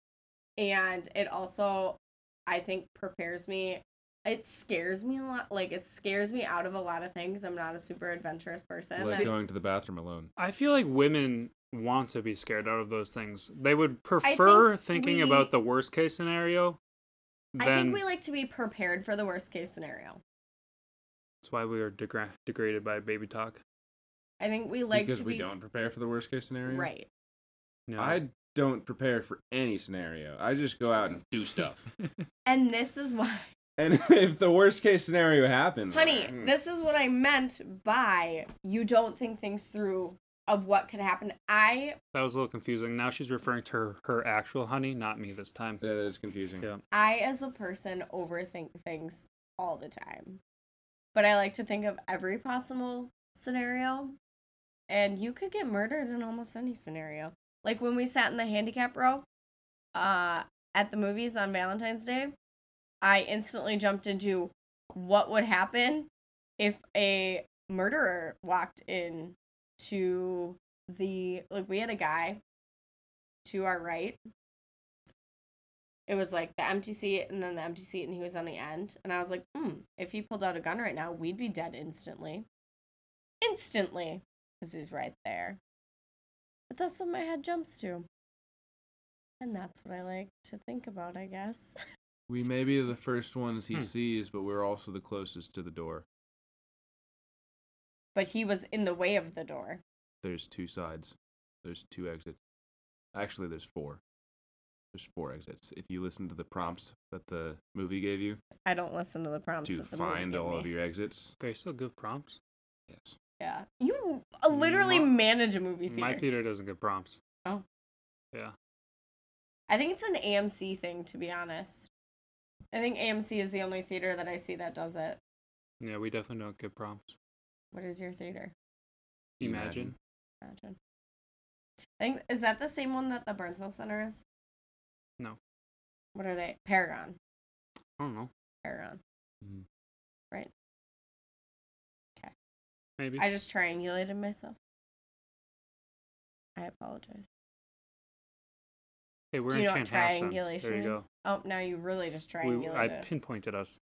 And it also, I think, prepares me. It scares me a lot. Like, it scares me out of a lot of things. I'm not a super adventurous person. Like and- going to the bathroom alone. I feel like women want to be scared out of those things. They would prefer thinking we- about the worst case scenario I than think we like to be prepared for the worst case scenario. that's why we are degra- degraded by baby talk. I think we like because to we be don't prepare for the worst case scenario. right. No. I don't prepare for any scenario. I just go out and do stuff. And this is why and if the worst case scenario hmm, happens, Honey, like, this is what I meant by you don't think things through of what could happen. I That was a little confusing. Now she's referring to her, her actual honey, not me this time. yeah, that is confusing. Yeah. I as a person overthink things all the time. But I like to think of every possible scenario. And you could get murdered in almost any scenario. Like when we sat in the handicap row uh at the movies on Valentine's Day, I instantly jumped into what would happen if a murderer walked in to the like we had a guy to our right it was like the empty seat and then the empty seat and he was on the end and i was like hmm if he pulled out a gun right now we'd be dead instantly instantly because he's right there but that's what my head jumps to and that's what i like to think about i guess We may be the first ones he Hmm. sees, but we're also the closest to the door. but he was in the way of the door There's two sides. There's two exits. Actually, there's four. There's four exits. If you listen to the prompts that the movie gave you i don't listen to the prompts to that the movie find gave all me. of your exits, They still give prompts. yes. yeah you uh, literally My- manage a movie My theater theater doesn't give prompts. Oh. Yeah. i think it's an amc thing to be honest i think amc is the only theater that i see that does it Yeah, we definitely don't give prompts. what is your theater Imagine. Imagine. I think is that the same one that the Burnsville Center is? No. What are they? Paragon. I don't know. Paragon. Mhm. Right. Okay. Maybe. I just triangulated myself. I apologize. hey, we're Do in you know what Chanhassen. triangulation There you go. is? Oh, now you really just We, I triangulated. pinpointed us.